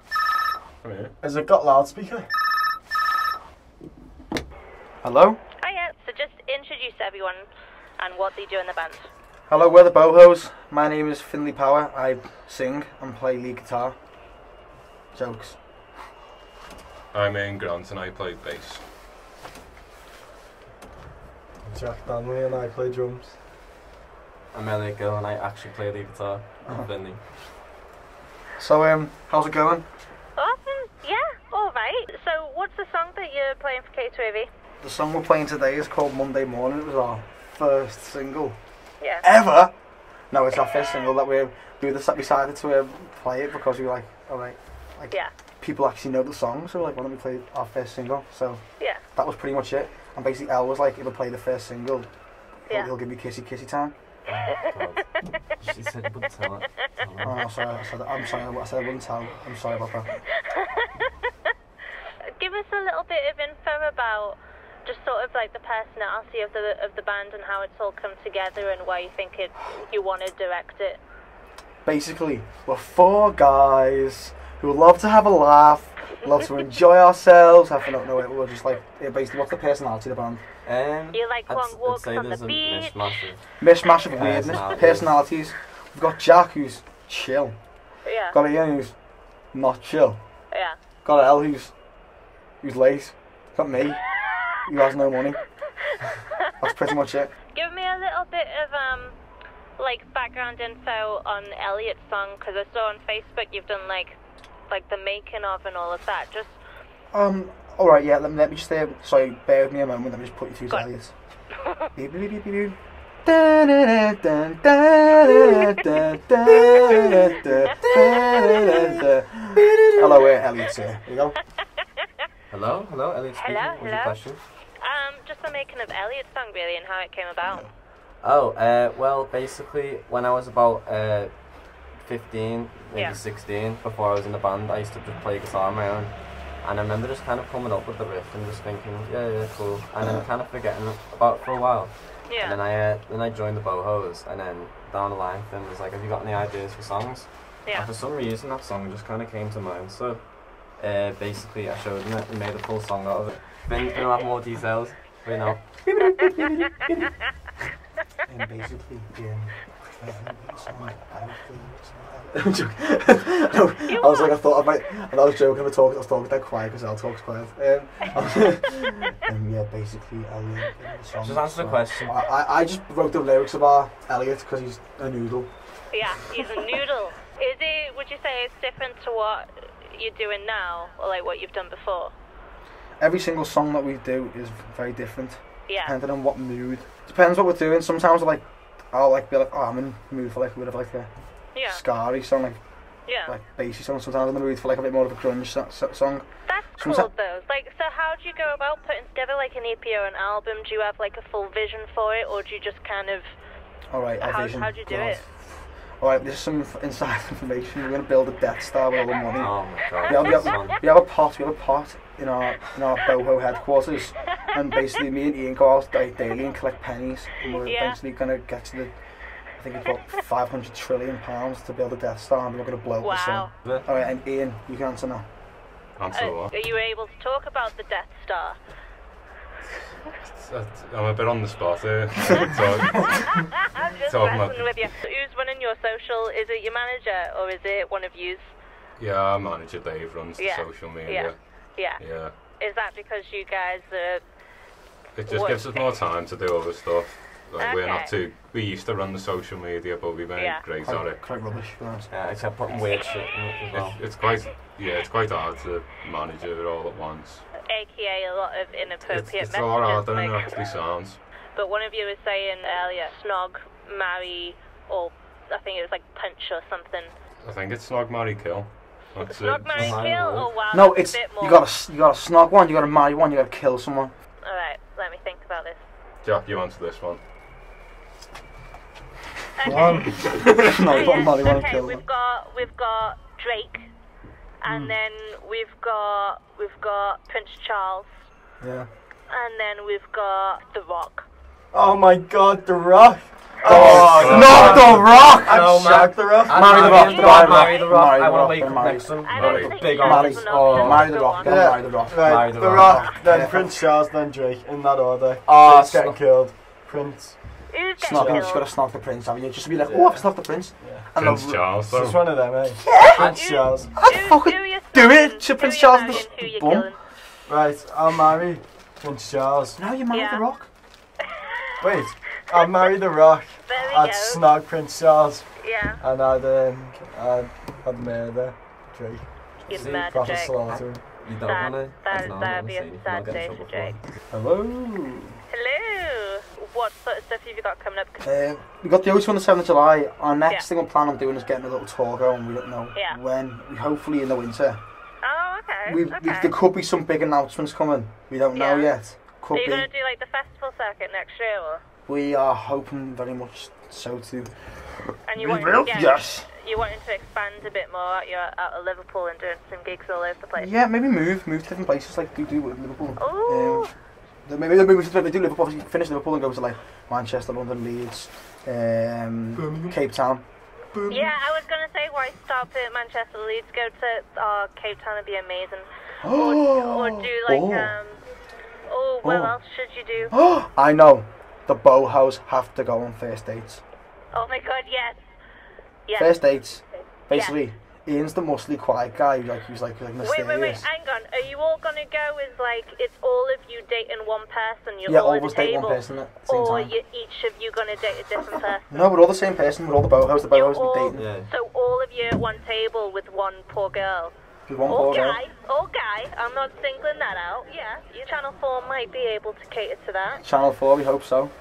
Come here. Has it got loudspeaker? Hello? Hiya, so just introduce everyone and what they do in the band. Hello, we're the Bohos. My name is Finley Power. I sing and play lead guitar. Jokes. I'm Ian Grant and I play bass. I'm Jack Danley and I play drums. I'm Elliot Gill and I actually play the guitar. Uh-huh. I'm Finley. So, um, how's it going? Awesome, yeah, alright. So what's the song that you're playing for K2AV? The song we're playing today is called Monday Morning. It was our first single Yeah. ever. No, it's our first single that we we decided to um, play it because we were like, all right, like Yeah. people actually know the song, so we're like, why don't we play our first single? So Yeah. that was pretty much it. And basically, Elle was like, if I play the first single, he'll, Yeah. he'll give me kissy kissy time. She said you wouldn't tell her. Tell her. Oh, sorry, I said, I'm sorry, I said I wouldn't tell. I'm sorry about that. Give us a little bit of info about just sort of like the personality of the of the band and how it's all come together and why you think it you want to direct it. Basically, we're four guys who love to have a laugh, love to enjoy ourselves. I don't know, we're just like, basically, what's the personality of the band? Um, You like I'd, long I'd walks say on the there's a beach. mishmash of Mishmash of weirdness, Personalities. personalities. We've got Jack, who's chill. Yeah. Got Ian, who's not chill. Yeah. Got Elle, who's Use late? Not me. He has no money. That's pretty much it. Give me a little bit of um, like background info on Elliot's song because I saw on Facebook you've done like, like the making of and all of that. Just. Um. All right. Yeah. Let me, let me just there. Sorry. Bear with me a moment. Let me just put you through to Elliot. beep, beep, beep, beep, beep. Hello, Elliot here. Here we go. Hello, hello, Elliot speaking. Hello, What's your question? um just the making of Elliot's song really and how it came about. Oh, uh, well, basically, when I was about uh, 15, maybe Yeah. 16, before I was in the band, I used to just play guitar on my own. And I remember just kind of coming up with the riff and just thinking, yeah, yeah, cool. And then kind of forgetting about it for a while. Yeah. And then I uh, then I joined the Bohos, and then down the line, Finn was like, "Have you got any ideas for songs?" Yeah. And for some reason, that song just kind of came to mind. So uh, basically, I showed him it and made a full song out of it. Finn's gonna have more details, but you know. And basically, um, I'm joking. no, I was like, I thought I might, and I was joking, I, talk, I was talking that quiet because I'll talk quiet. Um, um, yeah, basically, Elliot. in the song, Just answer the question. I, I, I just wrote the lyrics about Elliot because he's a noodle. Yeah, he's a noodle. Is it would you say it's different to what you're doing now or like what you've done before? Every single song that we do is very different, Yeah. depending on what mood. Depends what we're doing. Sometimes like, I'll like be like, oh, I'm in the mood for like a bit of like a Yeah. scary song, like Yeah. like bassy song. Sometimes I'm in the mood for like a bit more of a grunge so- so- song. That's cool Someti- though. Like, so how do you go about putting together like an EP or an album? Do you have like a full vision for it, or do you just kind of? All right, How- vision. how'd you do God. it? All right, this is some inf- inside information. We're gonna build a Death Star with all the money. Oh my god. We have, we, have, we have a pot. We have a pot in our in our boho headquarters, and basically me and Ian go out da- daily and collect pennies. And we're Yeah. eventually gonna get to the. I think it's about 500 trillion pounds to build a Death Star, and we're gonna blow up the sun. Wow. All right, and Ian, you can answer now. Answer Uh, what? are you able to talk about the Death Star? That's- I'm a bit on the spot here. so, I'm just Talk about- messing with you. Who's running your social? Is it your manager or is it one of yous? yeah, our manager Dave runs the social media. Yeah. Yeah. Is that because you guys are? It just gives us more time to do other stuff. Like we're not too. We used to run the social media, but we've been Yeah. great at Quite, it. quite rubbish. to be honest. Yeah, except putting weird shit in it as well. It's, it's quite. Yeah, it's quite hard to manage it all at once. AKA a lot of It's, inappropriate it's a lot harder than it like- actually sounds. But one of you was saying earlier, snog, marry, or I think it was like punch or something. I think it's Snog Marry Kill. That's Snog, it. marry, kill. was. Oh wow, No, it's a bit more. you gotta you gotta snog one, you gotta marry one, you gotta kill someone. All right, let me think about this. Jack, you answer this one. Okay. no, you Oh, gotta yeah. marry one okay, kill we've got we've got Drake, and Hmm. then we've got we've got Prince Charles, Yeah. and then we've got The Rock. Oh my god, The Rock! Oh, Not the rock! I'd No, man. the rock. Marry the marry rock, the marry rock, the marry the rock. rock, I want to marry wake up next to him. I with don't a think big Marry, is arms. oh, marry the rock, on. then marry the rock. Marry Right, the the rock. rock, then Yeah. Prince Charles, then Drake, in that order. Oh, Drake's snap. getting killed. Prince. Who's getting Snogging, just gotta snog the prince, haven't you? Just to be like, oh, I've snogged the prince. Yeah. And Prince the- Charles, It's just one of them, eh? Prince Who- Charles. I'd who- fucking who do it to Prince Charles in the marrying? Who you bum. Right, I'll marry Prince Charles. Now you marry Yeah. the rock. Wait, I'll marry the rock. There we I'd go. snog Prince Charles. Yeah, And I'd, um, I'd, I'd murder Drake. you'd See, murder Proper Drake. slaughter. You don't Sad- want to? that- that'd be a sad day for Drake. Hello. Hello. What sort of stuff have you got coming up? Um, we got the O2 on the 7th of July. Our next Yeah. thing we're planning on doing is getting a little tour going. We don't know Yeah. when. Hopefully in the winter. Oh, okay. We, okay. we, there could be some big announcements coming. We don't know yet. Could Are you gonna do like the festival circuit next year, or? We are hoping very much so too. And you We want to get, yes. you wanting to expand a bit more? You're out of Liverpool and doing some gigs all over the place. Yeah, maybe move, move to different places like we do with Liverpool. Ooh. Um, then maybe maybe we should they do Liverpool, obviously finish Liverpool and go to like Manchester, London, Leeds, um, Cape Town. Yeah, I was gonna say why stop at Manchester, Leeds, go to uh, Cape Town would be amazing. Or, or do like Oh. um. Oh, what Oh. else should you do? Oh, I know. The Bohos have to go on first dates. Oh my God, yes. Yes. First dates, basically. Ian's the mostly quiet guy, like he's like like mysterious. Wait, wait, wait, hang on. Are you all gonna go as like it's all of you dating one person? You're yeah, all all of us the date one person at the same or time. you, each of you gonna date a different person? No, we're all the same person. We're all the Bohos. The You're Bohos all- are dating Yeah. So all of you at one table with one poor girl. with one Or poor girl. guy, or guy. I'm not singling that out. Yeah, your Channel 4 might be able to cater to that. Channel Four, we hope so.